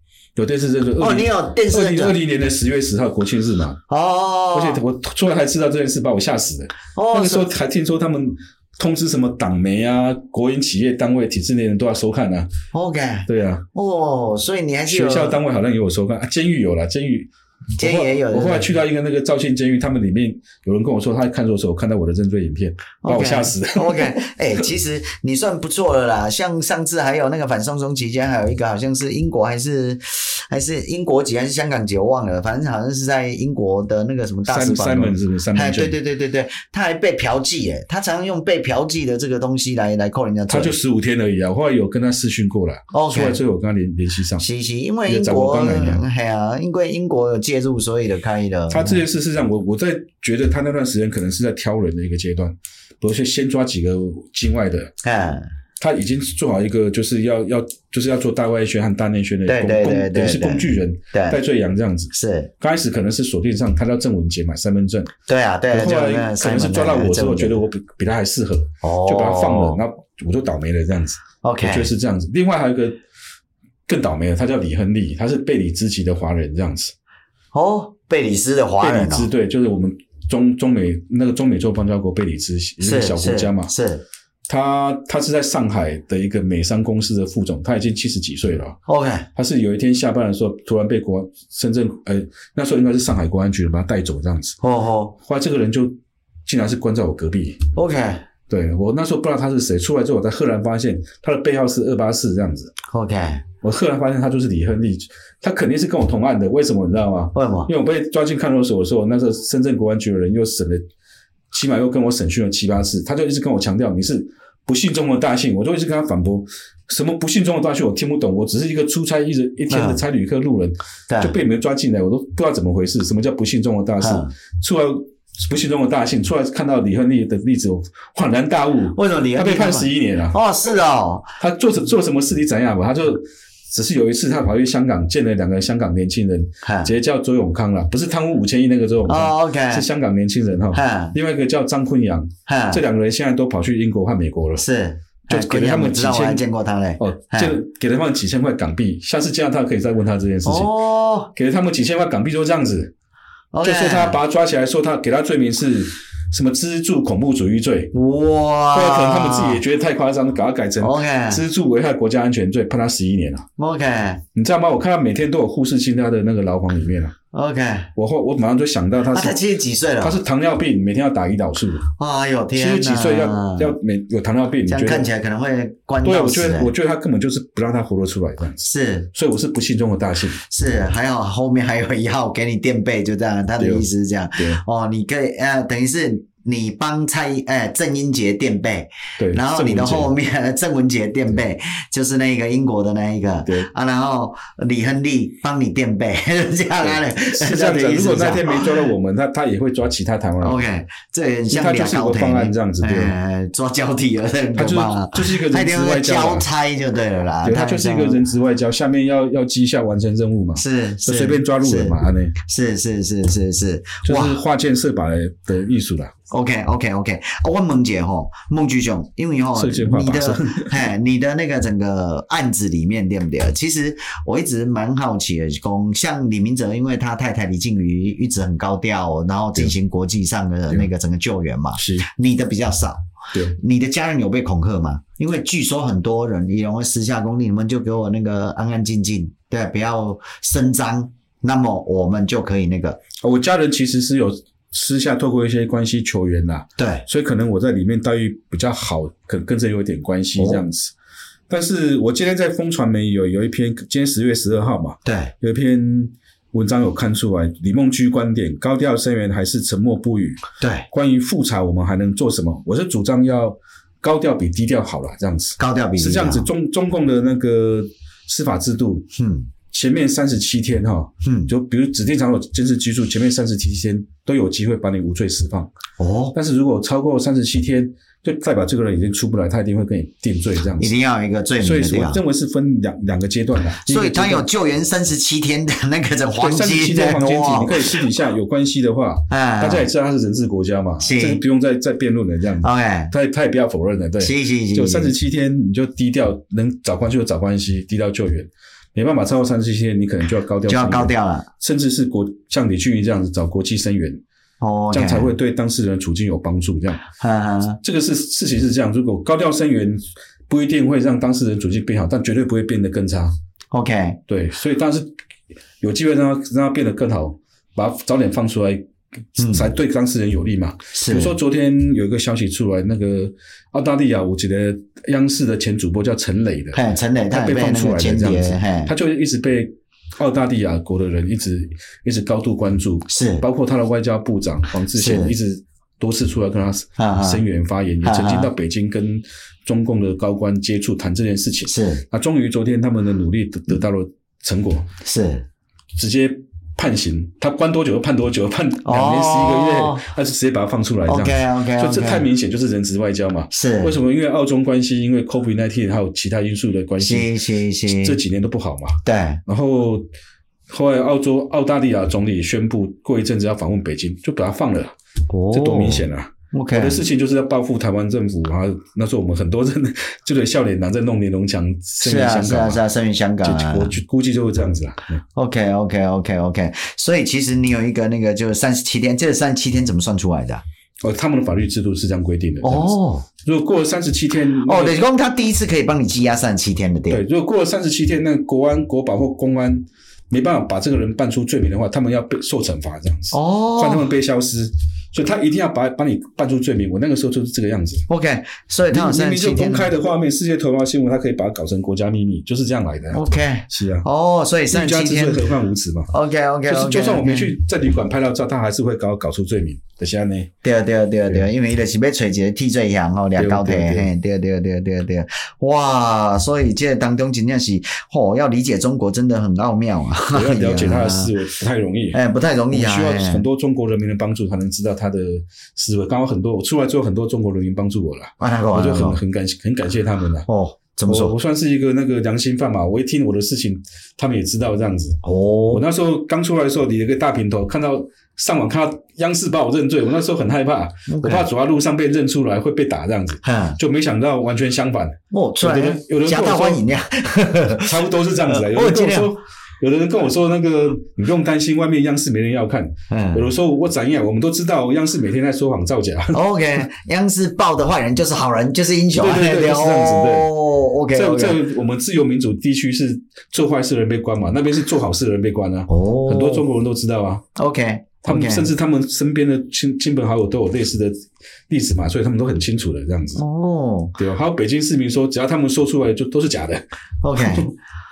有电视认罪，哦，你有电视二认零二罪零年的十月十号国庆日嘛，哦，而且我突然才知道这件事，把我吓死了。那哦个时候是还听说他们通知什么党媒啊、国营企业单位、体制内人都要收看啊。 OK，对啊，哦，所以你还是学有校单位好像也有收看，啊、监狱有啦，监狱。监狱也有我后我后来 去到一个那个肇庆监狱，他们里面有人跟我说，他看守所看到我的认罪影片，把我 OK 吓死了。 OK，哎、其实你算不错了啦。像上次还有那个反送中期间，还有一个好像是英国还是还是英国籍还是香港籍，我忘了，反正好像是在英国的那个什么大使三馆三哦。门是不是三哎，门对卷？对对对对，他还被嫖妓哎，他常常用被嫖妓的这个东西来来扣人家罪。他就十五天而已啊。我后来有跟他视讯过了，出来 OK，之后我跟他联联系上。是是，因为也英找不国到人呀哎呀、因为英国有介入，所以的开的。他这件事是让我我在觉得他那段时间可能是在挑人的一个阶段，比如说先抓几个境外的，哎，他已经做好一个就是要要就是要做大外宣和大内宣的对工对工对对等于是对工具人戴对，罪羊这样子。是，刚开始可能是锁定上他叫郑文杰买身份证，对啊，对啊，后就那来个可能是 Simon 抓到那个我之后证觉人得我比比他还适合，就把他放了，那我就倒霉了这样子。哦我觉得 OK，是这样子。另外还有一个更倒霉的，他叫李亨利，他是贝里兹籍的华人这样子。哦，贝里斯的华贝人里哦兹，对，就是我们中中美那个中美洲邦交国贝里兹一是个小国家嘛。是是他他是在上海的一个美商公司的副总，他已经七十几岁了。 OK，他是有一天下班的时候，突然被国安深圳呃那时候应该是上海公安局把他带走这样子。哦吼后来这个人就竟然是关在我隔壁， ，OK，对我那时候不知道他是谁。出来之后，我才赫然发现他的背号是二八四这样子。 OK，我赫然发现他就是李亨利，他肯定是跟我同案的。为什么你知道吗？为什么？因为我被抓进看守所的时候，那时候深圳国安局的人又审了，起码又跟我审讯了七八次，他就一直跟我强调你是不幸中的大幸，我就一直跟他反驳，什么不幸中的大幸我听不懂，我只是一个出差一人一天的差旅客路人，嗯对，就被你们抓进来，我都不知道怎么回事，什么叫不幸中的大幸？嗯出来不幸中的大幸，出来看到李亨利的例子，我恍然大悟，为什么你他被判十一？一年了、哦，是哦，他做什做什么事你怎样吧，他就只是有一次他跑去香港见了两个香港年轻人，哼直接叫周永康了，不是贪污五千亿那个周永康，哦，OK，哎是香港年轻人哈、哼另外一个叫张坤阳，哼这两个人现在都跑去英国和美国了。是，就哎给昆了他阳们我知几道我还千见过他嘞。哦，哎这个给了他们几千块港币，下次见到他可以再问他这件事情。哦给了他们几千块港币就这样子， ，OK，就说他把他抓起来，说他给他罪名是什么资助恐怖主义罪，哇，后来可能他们自己也觉得太夸张，给他改哦成 OK 资助危害国家安全罪，判他十一年了。啊 OK 你知道吗？我看他每天都有护士进他的那个牢房里面了、啊。 OK，啊，我后我马上就想到他是、他七十几岁了他，是糖尿病，每天要打胰岛素，哎呦七天哪，十几岁要要每有糖尿病，你这觉样看起得？来可能会关对，到我死觉得欸我觉得他根本就是不让他活得出来这样子，是所以我是不幸中的大幸。是，还好后面还有一号给你垫背，就这样，他的对意思是这样。对哦，你可以呃，等于是你帮蔡呃郑英杰垫背，对，然后你的郑文后杰面 郑文杰垫背，就是那个英国的那一个。 对啊，然后李亨利帮你垫背， 这样他的是这他样的子。意如思果是这那样哦天没抓到我们，他他也会抓其他台湾人， OK，这很像他就俩是有高个铁方案这样子对呃，抓交替了，很他可怕啊。就是就是一个他一人定质会外交交啊，差就对了啦。对他就是一个人质外交，下面要要绩效完成任务嘛，是就是随便抓路人嘛，，啊那是是是是是是就哇是划建设法的的艺术啦。 OK OK OK，啊，我问姐吼，孟局兄，因为吼射箭化你把的式 嘿，你的那个整个案子里面对不对？其实我一直蛮好奇的，公像李明哲，因为他太太李静瑜一直很高调，然后进行国际上的那个整个救援嘛，是，你的比较少。对，你的家人有被恐吓吗？因为据说很多人也会私下公，你们就给我那个安安静静，对，不要声张，那么我们就可以那个啊我家人其实是有私下透过一些关系球员啦，对所以可能我在里面待遇比较好，可能跟这有一点关系这样子。但是我今天在风传媒有有一篇，今天十月十二号嘛，对有一篇文章有看出来，李梦居观点高调声援还是沉默不语。对，关于复查，我们还能做什么？我是主张要高调比低调好了，这样子高调比例是这样子。，中中共的那个司法制度，嗯前面三十七天哈、嗯，就比如指定场所监视居住，前面三十七天都有机会把你无罪释放。哦，但是如果超过三十七天，就代表这个人已经出不来，他一定会跟你定罪这样一子。定要有一个罪嗯所以名的地我方。认为是分两两个阶段的。所以他有第救援三十七天的那个的一个黄阶段对三十七金天的黄金期，你哇，可以私底下有关系 的话，哎，大家也知道他是人治国家嘛，是啊这个不用再再辩论了这样子。 OK，他也他也不要否认了，对，行行行，就三十七天你就低调，能找关系就找关系，低调救援。没办法，超过三十七天，你可能就要高调，就要高，调了，甚至是国像李俊宇这样子找国际声援，哦，这样才会对当事人的处境有帮助。这样，哈哈，这个是事情是这样，如果高调声援，不一定会让当事人处境变好，但绝对不会变得更差。 OK，对，所以但是有机会让他让他变得更好，把他早点放出来，嗯才对当事人有利嘛。比是如说昨天有一个消息出来，那个澳大利亚，我记得央视的前主播叫陈磊的，嘿，陈磊他他也被被放那出个来间了这谍样子，嘿，他就一直被澳大利亚国的人一直一直高度关注，是包括他的外交部长黄志贤是一直多次出来跟啊他啊声援发言，也啊啊曾经到北京跟中共的高官接触谈这件事情。是那终于昨天他们的努力得得到了成果，是直接判刑，他关多久就判多久，判两年十一个哦月，他就直接把他放出来这样子。 OK OK，就这太明显就是人质外交嘛。是为什么？因为澳中关系，因为 COVID 1 9还有其他因素的关系，行行行，这几年都不好嘛。对然后后来澳洲澳大利亚总理宣布过一阵子要访问北京，就把他放了，这多明显啊！哦！OK，有的事情就是要报复台湾政府啊。那时候我们很多人就对笑脸男在弄林龙强，是是啊是啊是啊，生于香港啊就我就估计就会这样子啊。嗯 OK OK OK OK，所以其实你有一个那个就是三十七天，这三十七天怎么算出来的啊？呃，他们的法律制度是这样规定的。这样子，哦如果过了三十七天，那哦，个等于讲他第一次可以帮你积压三十七天的对对，如果过了三十七天，那国安、国保或公安没办法把这个人办出罪名的话，他们要被受惩罚这样子，换哦他们被消失，所以他一定要把把你办出罪名。我那个时候就是这个样子。 ，OK，所以他有明三明十就七公天开的画面，世界头条新闻，他可以把它搞成国家秘密，就是这样来的。 ，OK，是啊，哦，所以三欲十加七之罪，天何患无辞嘛。 ，OK OK 就是 OK，就算我没，去在旅馆拍到照，他还是会搞搞出罪名的。现在呢，对对对对，因为伊就是要找一个替罪羊哦吼，掠交替，对对对嘿，对对对对对，哇，所以这当中真正是，吼，要理解中国真的很奥妙啊，我要了解他的思维不太容易。哎，不太容易啊，我需要哎很多中国人民的帮助，才能知道他的思维。刚刚很多我出来之后，很多中国人民帮助我了，啊，那个我啊就很那个很感很感谢他们了。哦，怎么我说？我算是一个那个良心贩嘛，我一听我的事情，他们也知道这样子。我哦，那时候刚出来的时候，理了个大平头，看到上网看到央视把我认罪，我那时候很害怕，我 OK 嗯怕走在路上被认出来会被打这样子，哈，就没想到完全相反，哦，出来有的人有的人夹跟我道说欢 迎呀，差不多是这样 子啊。嗯有人跟我我有说，有的人跟我说那个你不用担心，外面央视没人要看。有嗯。的时候我怎样，我们都知道央视每天在说谎造假。 OK，央视报的坏人就是好人，就是英雄啊，对对对就是这样子对哦，OK，在在我们自由民主地区是做坏事的人被关嘛，那边是做好事的人被关啊。哦，很多中国人都知道啊， OK，他们 OK 甚至他们身边的亲亲朋好友都有类似的例子嘛，所以他们都很清楚的这样子。哦对吧？啊还有北京市民说，只要他们说出来，就都是假的。 ，OK，